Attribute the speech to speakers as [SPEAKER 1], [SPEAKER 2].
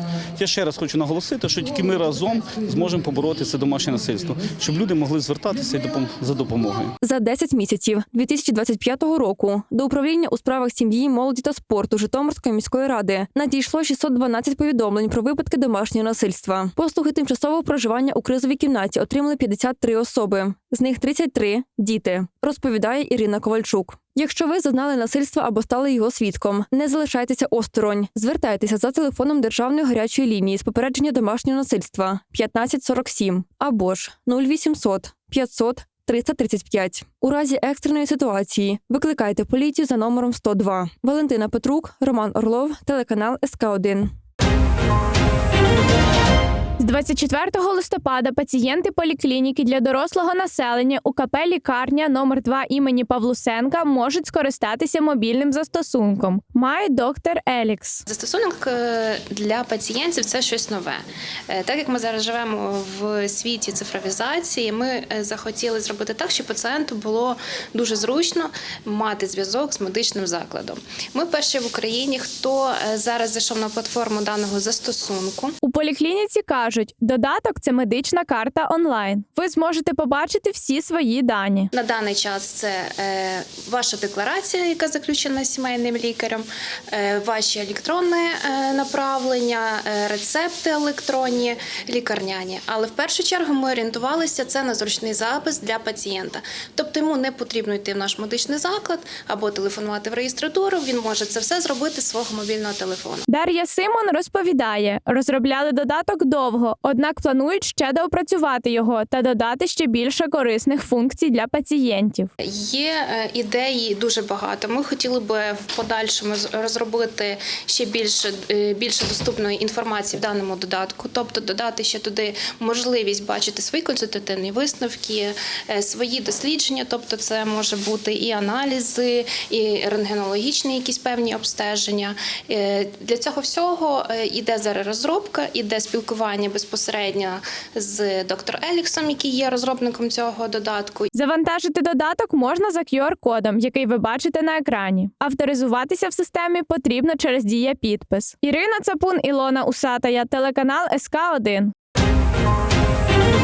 [SPEAKER 1] я ще раз хочу наголосити, що тільки ми разом зможемо побороти це домашнє насильство, щоб люди могли звертатися за допомогою.
[SPEAKER 2] За 10 місяців 2025 року до управління у справах сім'ї, молоді та спорту Житомирської міської ради надійшло 612 повідомлень про випадки домашнього насильства. Послуги тимчасового проживання у кризовій кімнаті отримали 53 особи, з них 33 – діти, розповідає Ірина Ковальчук. Якщо ви зазнали насильства або стали його свідком, не залишайтеся осторонь. Звертайтеся за телефоном Державної гарячої лінії з попередження домашнього насильства 1547 або ж 0800 500 335. У разі екстреної ситуації викликайте поліцію за номером 102. Валентина Петрук, Роман Орлов, телеканал СК 1
[SPEAKER 3] З 24 листопада пацієнти поліклініки для дорослого населення у КП лікарня номер 2 імені Павлусенка можуть скористатися мобільним застосунком. Має доктор Елікс.
[SPEAKER 4] Застосунок е, для пацієнтів це щось нове. Е, Так як ми зараз живемо в світі цифровізації, ми е, захотіли зробити так, щоб пацієнту було дуже зручно мати зв'язок з медичним закладом. Ми перші в Україні, хто зараз зайшов на платформу даного застосунку.
[SPEAKER 3] У поліклініці кажуть, додаток це медична карта онлайн. Ви зможете побачити всі свої дані.
[SPEAKER 4] На даний час це е, ваша декларація, яка заключена сімейним лікарем, е, ваші електронні е, направлення, е, рецепти електронні, лікарняні. Але в першу чергу ми орієнтувалися це на зручний запис для пацієнта. Тобто йому не потрібно йти в наш медичний заклад або телефонувати в реєстратуру. Він може це все зробити з свого мобільного телефону.
[SPEAKER 3] Дар'я Симон розповідає, розробляли додаток довго, однак планують ще доопрацювати його та додати ще більше корисних функцій для пацієнтів.
[SPEAKER 4] Є е, ідеї дуже багато. Ми хотіли би в подальшому розробити ще більше, е, більше доступної інформації в даному додатку, тобто додати ще туди можливість бачити свої консультативні висновки, е, свої дослідження, тобто це може бути і аналізи, і рентгенологічні якісь певні обстеження. Для цього всього іде зараз розробка, іде спілкування безпосередньо з доктором Еліксом, який є розробником цього додатку.
[SPEAKER 3] Завантажити додаток можна за QR-кодом, який ви бачите на екрані. Авторизуватися в системі потрібно через дія підпис. Ірина Цапун, Ілона Усатая, телеканал СК 1